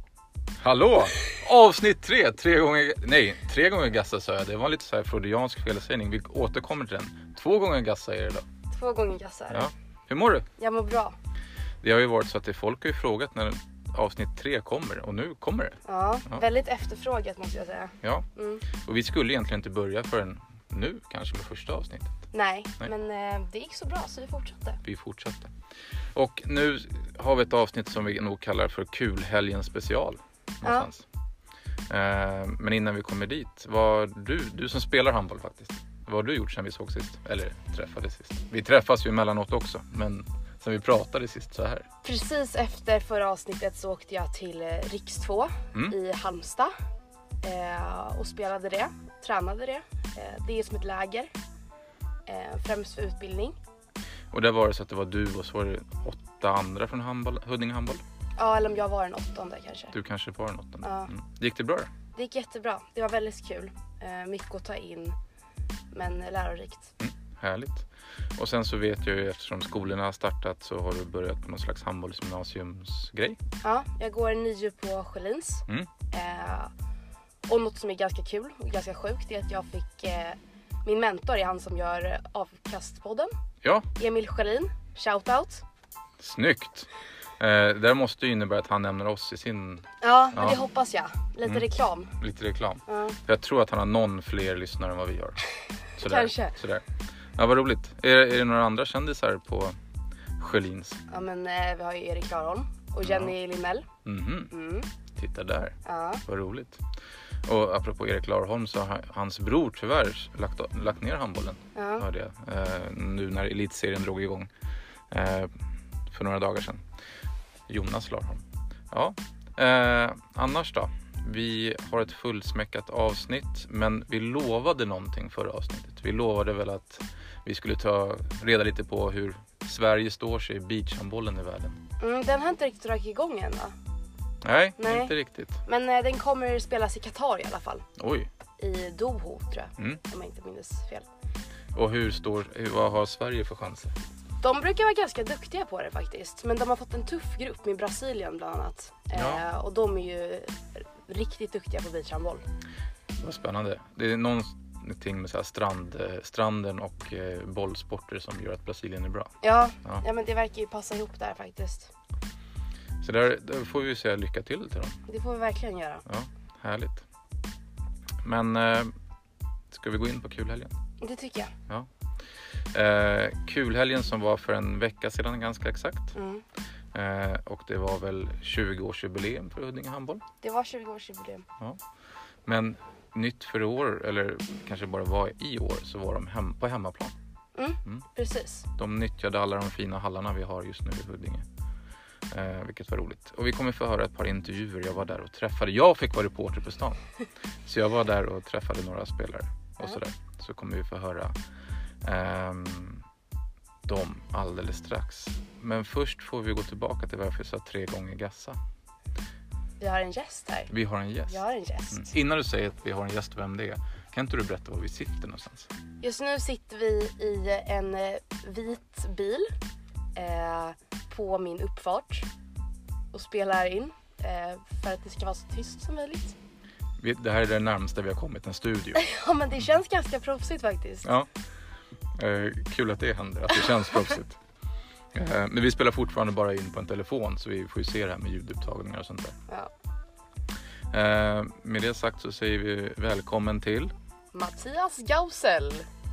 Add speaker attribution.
Speaker 1: Hallå! Avsnitt tre, tre gånger, nej, tre gånger gassa sa jag. Det var en lite så här freudiansk felsägning. Vi återkommer till den. Två gånger gassa är det då.
Speaker 2: Två gånger gassar.
Speaker 1: Ja. Hur mår du?
Speaker 2: Jag mår bra.
Speaker 1: Det har ju varit så att det, folk har ju frågat när avsnitt tre kommer och nu kommer det.
Speaker 2: Ja,
Speaker 1: Ja.
Speaker 2: väldigt efterfrågat måste jag säga.
Speaker 1: Ja,
Speaker 2: Mm.
Speaker 1: och vi skulle egentligen inte börja förrän nu kanske med första avsnittet.
Speaker 2: Nej,
Speaker 1: Nej.
Speaker 2: men eh, det gick så bra så vi fortsatte.
Speaker 1: Vi fortsatte. Och nu har vi ett avsnitt som vi nog kallar för kulhelgen special. Någonstans. Eh, Men innan vi kommer dit, vad du, du som spelar handboll faktiskt. Vad har du gjort sedan vi såg sist? Eller träffades sist? Vi träffas ju emellanåt också, men sen vi pratade sist så här.
Speaker 2: Precis efter förra avsnittet så åkte jag till eh, Riks 2
Speaker 1: Mm.
Speaker 2: i Halmstad eh, och spelade det, tränade det. Eh, det är som ett läger, eh, främst för utbildning.
Speaker 1: Och där var det så att det var du och så var det åtta andra från handboll, Huddinge handboll.
Speaker 2: Ja, eller om jag var den åttonde kanske.
Speaker 1: Du kanske var den åttonde.
Speaker 2: Ja.
Speaker 1: Mm. Gick det bra då?
Speaker 2: Det gick jättebra. Det var väldigt kul. Eh, mycket att ta in, men lärorikt.
Speaker 1: Härligt. Och sen så vet jag ju eftersom skolorna har startat så har du börjat på någon slags handbollsgymnasiumsgrej.
Speaker 2: Ja, jag går nio på Sjölins.
Speaker 1: Mm.
Speaker 2: Eh, och något som är ganska kul och ganska sjukt är att jag fick eh, min mentor är han som gör eh, avkastpodden.
Speaker 1: Ja,
Speaker 2: Emil Sjölin, shoutout.
Speaker 1: Snyggt! Eh, det här måste ju innebära att han nämner oss i sin
Speaker 2: Ja, men
Speaker 1: Ja.
Speaker 2: det hoppas jag. Lite
Speaker 1: Mm.
Speaker 2: reklam.
Speaker 1: lite reklam.
Speaker 2: Ja.
Speaker 1: För jag tror att han har någon fler lyssnare än vad vi har. Sådär.
Speaker 2: Kanske.
Speaker 1: Sådär. Ja, vad roligt. Är, är det några andra kändisar på Sjölins?
Speaker 2: ja, men eh, vi har ju Erik Klarholm och Jenny Limell.
Speaker 1: Mhm,
Speaker 2: Mm.
Speaker 1: titta där.
Speaker 2: Ja.
Speaker 1: Vad roligt. Och apropå Erik Larholm så har hans bror tyvärr lagt, lagt ner handbollen.
Speaker 2: Ja.
Speaker 1: Hörde jag. Eh, nu när elitserien drog igång eh, för några dagar sedan. Jonas Larholm. Ja, eh, annars då? Vi har ett fullsmäckat avsnitt, men vi lovade någonting förra avsnittet. Vi lovade väl att vi skulle ta reda lite på hur Sverige står sig i beachhandbollen i världen.
Speaker 2: Mm, den har inte riktigt dragit igång än va?
Speaker 1: Nej,
Speaker 2: Nej.
Speaker 1: inte riktigt.
Speaker 2: Men eh, den kommer spelas i Qatar i alla fall.
Speaker 1: Oj.
Speaker 2: I Doho tror jag,
Speaker 1: Mm.
Speaker 2: om jag inte minns fel.
Speaker 1: Och hur står, hur- vad har Sverige för chanser?
Speaker 2: De brukar vara ganska duktiga på det faktiskt. Men de har fått en tuff grupp med Brasilien bland annat.
Speaker 1: Ja.
Speaker 2: Eh, och de är ju riktigt duktiga på beachhandboll.
Speaker 1: Vad spännande. Det är någonting med så här strand, eh, stranden och eh, bollsporter som gör att Brasilien är bra.
Speaker 2: Ja,
Speaker 1: Ja.
Speaker 2: ja. ja, men det verkar ju passa ihop där faktiskt.
Speaker 1: Så där, där får vi ju säga lycka till till dem.
Speaker 2: Det får vi verkligen göra.
Speaker 1: Ja, härligt. Men eh, ska vi gå in på kulhelgen?
Speaker 2: Det tycker jag.
Speaker 1: Eh, kulhelgen som var för en vecka sedan ganska exakt.
Speaker 2: Mm.
Speaker 1: Eh, och det var väl 20-årsjubileum för Huddinge handboll.
Speaker 2: Det var 20-årsjubileum.
Speaker 1: Men nytt för i år, eller kanske bara var i år, så var de hem, på hemmaplan.
Speaker 2: Mm.
Speaker 1: Mm.
Speaker 2: Precis.
Speaker 1: De nyttjade alla de fina hallarna vi har just nu i Huddinge. Eh, vilket var roligt. Och vi kommer få höra ett par intervjuer. Jag var där och träffade. Jag fick vara reporter på stan. Så jag var där och träffade några spelare. Och
Speaker 2: Ja.
Speaker 1: sådär. Så kommer vi få höra ehm, dem alldeles strax. Men först får vi gå tillbaka till varför jag sa tre gånger gassa.
Speaker 2: Vi har en gäst här.
Speaker 1: Vi har en gäst.
Speaker 2: Jag har en gäst.
Speaker 1: Mm. Innan du säger att vi har en gäst och vem det är. Kan inte du berätta var vi sitter någonstans?
Speaker 2: Just nu sitter vi i en eh, vit bil eh, på min uppfart och spelar in eh, för att det ska vara så tyst som möjligt.
Speaker 1: Vi, det här är det närmaste vi har kommit en studio.
Speaker 2: Ja, men det känns ganska proffsigt faktiskt.
Speaker 1: Ja. Eh, kul att det händer, att det känns proffsigt. Eh, men vi spelar fortfarande bara in på en telefon så vi får ju se det här med ljudupptagningar och sånt där.
Speaker 2: Ja.
Speaker 1: Eh, med det sagt så säger vi välkommen till...
Speaker 2: Mattias Gausel.